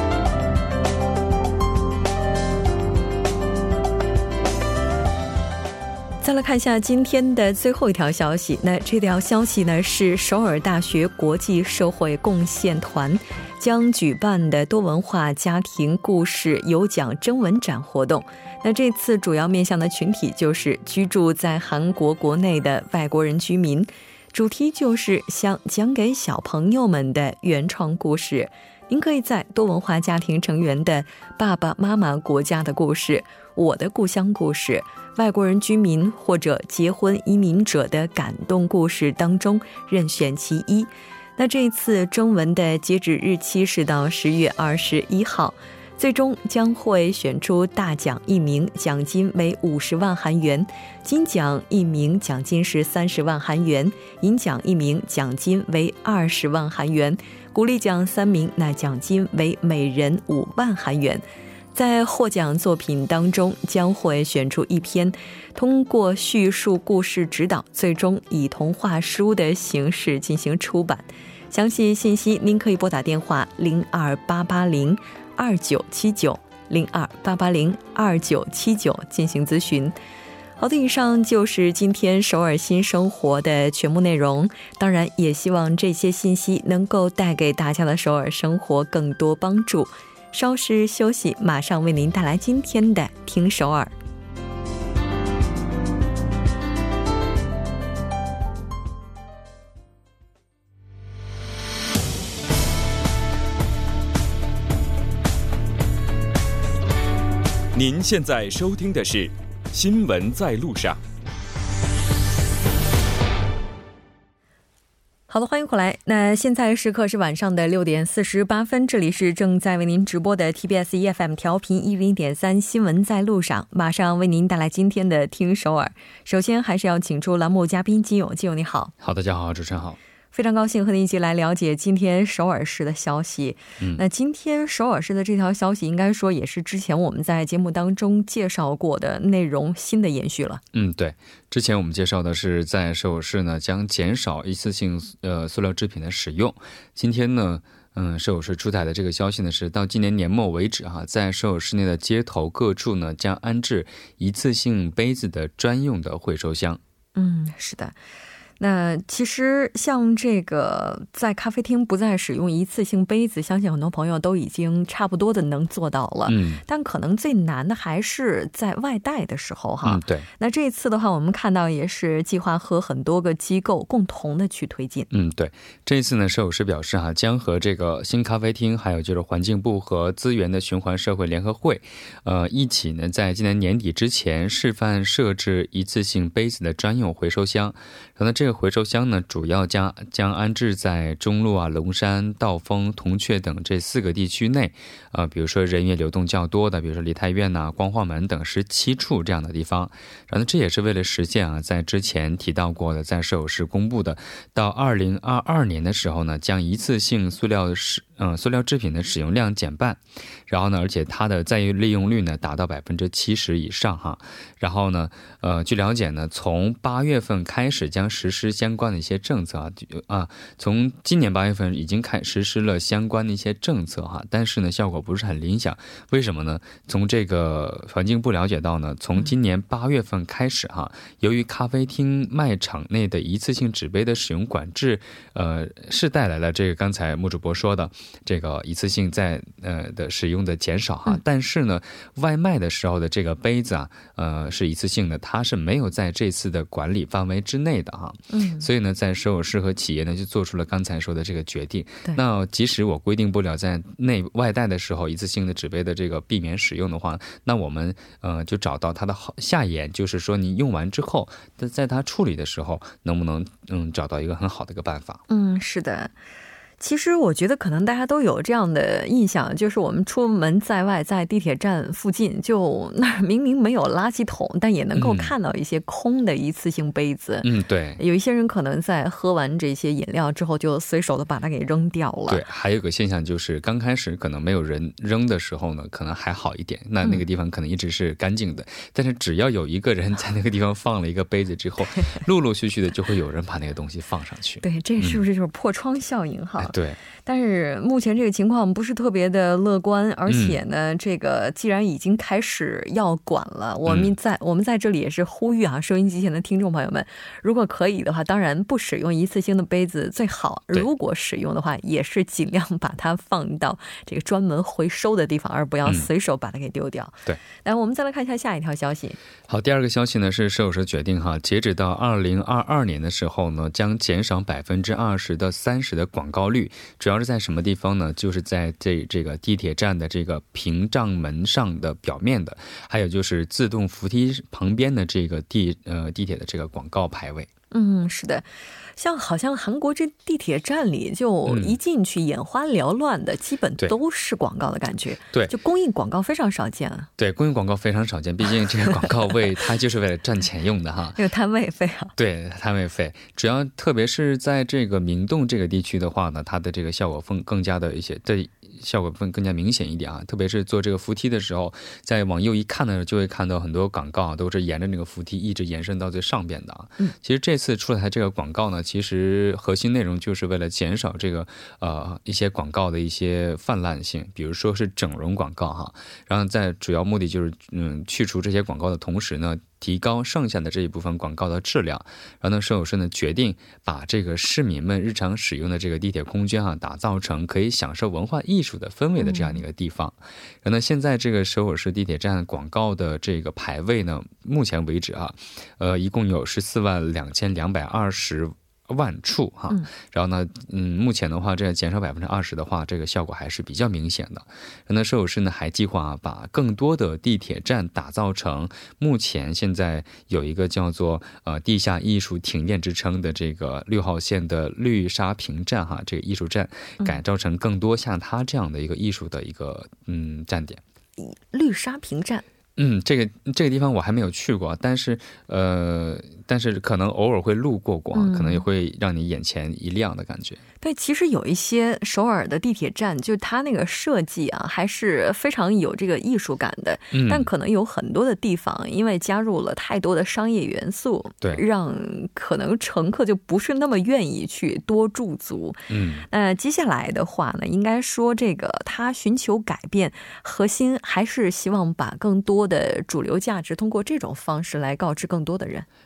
来看一下今天的最后一条消息。那这条消息呢是首尔大学国际社会贡献团将举办的多文化家庭故事有奖征文展活动。那这次主要面向的群体就是居住在韩国国内的外国人居民，主题就是想讲给小朋友们的原创故事。您可以在多文化家庭成员的爸爸妈妈国家的故事、我的故乡故事。外国人居民或者结婚移民者的感动故事当中任选其一。那这次征文的截止日期是到十月二十一号，最终将会选出大奖一名，奖金为五十万韩元；金奖一名，奖金是三十万韩元；银奖一名，奖金为二十万韩元；鼓励奖三名，那奖金为每人五万韩元。在获奖作品当中，将会选出一篇，通过叙述故事指导，最终以童话书的形式进行出版。详细信息您可以拨打电话零二八八零二九七九零二八八零二九七九进行咨询。好的，以上就是今天首尔新生活的全部内容。当然，也希望这些信息能够带给大家的首尔生活更多帮助。稍事休息，马上为您带来今天的《听首尔》。您现在收听的是《新闻在路上》。好的，欢迎回来。那现在时刻是晚上的六点四十八分，这里是正在为您直播的 TBS EFM 调频一零点三新闻在路上，马上为您带来今天的听首尔。首先还是要请出栏目嘉宾金勇，金勇你好。好，大家好，主持人好。非常高兴和您一起来了解今天首尔市的消息。嗯，那今天首尔市的这条消息，应该说也是之前我们在节目当中介绍过的内容新的延续了。嗯，对，之前我们介绍的是在首尔市呢将减少一次性呃塑料制品的使用。今天呢，嗯，首尔市出台的这个消息呢是到今年年末为止哈，在首尔市内的街头各处呢将安置一次性杯子的专用的回收箱。嗯，是的。那其实像这个在咖啡厅不再使用一次性杯子，相信很多朋友都已经差不多的能做到了。嗯，但可能最难的还是在外带的时候哈。嗯，对。那这一次的话，我们看到也是计划和很多个机构共同的去推进。嗯，对。这一次呢，摄影师表示哈，将和这个新咖啡厅，还有就是环境部和资源的循环社会联合会，呃，一起呢，在今年年底之前示范设置一次性杯子的专用回收箱。然后呢，这这回收箱呢，主要将将安置在中路啊、龙山、道丰、铜雀等这四个地区内，啊，比如说人员流动较多的，比如说梨泰院呐、光化门等十七处这样的地方。然后这也是为了实现啊，在之前提到过的，在首尔市公布的，到二零二二年的时候呢，将一次性塑料是嗯塑料制品的使用量减半，然后呢，而且它的再利用率呢达到百分之七十以上哈。然后呢，呃，据了解呢，从八月份开始将实施相关的一些政策啊，啊，从今年八月份已经开实施了相关的一些政策哈，但是呢，效果不是很理想。为什么呢？从这个环境部了解到呢，从今年八月份开始哈，由于咖啡厅卖场内的一次性纸杯的使用管制，呃，是带来了这个刚才穆主播说的这个一次性在呃的使用的减少哈，但是呢，外卖的时候的这个杯子啊，呃，是一次性的，它是没有在这次的管理范围之内的哈。嗯，所以呢，在首尔市和企业呢，就做出了刚才说的这个决定。那即使我规定不了在内外带的时候一次性的纸杯的这个避免使用的话，那我们呃就找到它的好下沿，就是说你用完之后，在在它处理的时候，能不能嗯找到一个很好的一个办法？嗯，是的。其实我觉得可能大家都有这样的印象，就是我们出门在外，在地铁站附近，就那儿明明没有垃圾桶，但也能够看到一些空的一次性杯子。嗯，对。有一些人可能在喝完这些饮料之后，就随手的把它给扔掉了。对，还有个现象就是，刚开始可能没有人扔的时候呢，可能还好一点，那那个地方可能一直是干净的。但是只要有一个人在那个地方放了一个杯子之后，陆陆续续的就会有人把那个东西放上去。对，这是不是就是破窗效应哈？对，但是目前这个情况不是特别的乐观，而且呢，这个既然已经开始要管了，我们在我们在这里也是呼吁啊，收音机前的听众朋友们，如果可以的话，当然不使用一次性的杯子最好；如果使用的话，也是尽量把它放到这个专门回收的地方，而不要随手把它给丢掉。对，来，我们再来看一下下一条消息。好，第二个消息呢是摄影师决定哈，截止到二零二二年的时候呢，将减少百分之二十到三十的广告率。主要是在什么地方呢？就是在这这个地铁站的这个屏障门上的表面的，还有就是自动扶梯旁边的这个地呃地铁的这个广告牌位。嗯，是的。像好像韩国这地铁站里，就一进去眼花缭乱的，基本都是广告的感觉。对，就公益广告非常少见啊。对，公益广告非常少见，毕竟这个广告位它就是为了赚钱用的哈。那个摊位费啊。对，摊位费，主要特别是在这个明洞这个地区的话呢，它的这个效果更更加的一些，对。效果更更加明显一点啊，特别是坐这个扶梯的时候，在往右一看呢，就会看到很多广告啊，都是沿着那个扶梯一直延伸到最上边的啊。嗯，其实这这次出台这个广告呢，其实核心内容就是为了减少这个呃一些广告的一些泛滥性，比如说是整容广告哈，然后在主要目的就是嗯去除这些广告的同时呢。提高剩下的这一部分广告的质量，然后呢，舍友社呢决定把这个市民们日常使用的这个地铁空间啊，打造成可以享受文化艺术的氛围的这样一个地方。然后呢，现在这个首尔市地铁站广告的这个排位呢，目前为止啊，呃，一共有十四万两千两百二十。万处哈，然后呢，嗯，目前的话，这样减少百分之二十的话，这个效果还是比较明显的。那设有师呢还计划把更多的地铁站打造成目前现在有一个叫做呃地下艺术停电之称的这个六号线的绿沙坪站哈，这个艺术站改造成更多像它这样的一个艺术的一个嗯站点。绿沙坪站，嗯，这个这个地方我还没有去过，但是呃。但是可能偶尔会路过过，可能也会让你眼前一亮的感觉。对，其实有一些首尔的地铁站，就它那个设计啊，还是非常有这个艺术感的。嗯，但可能有很多的地方，因为加入了太多的商业元素，对，让可能乘客就不是那么愿意去多驻足。嗯，那接下来的话呢，应该说这个他寻求改变，核心还是希望把更多的主流价值通过这种方式来告知更多的人。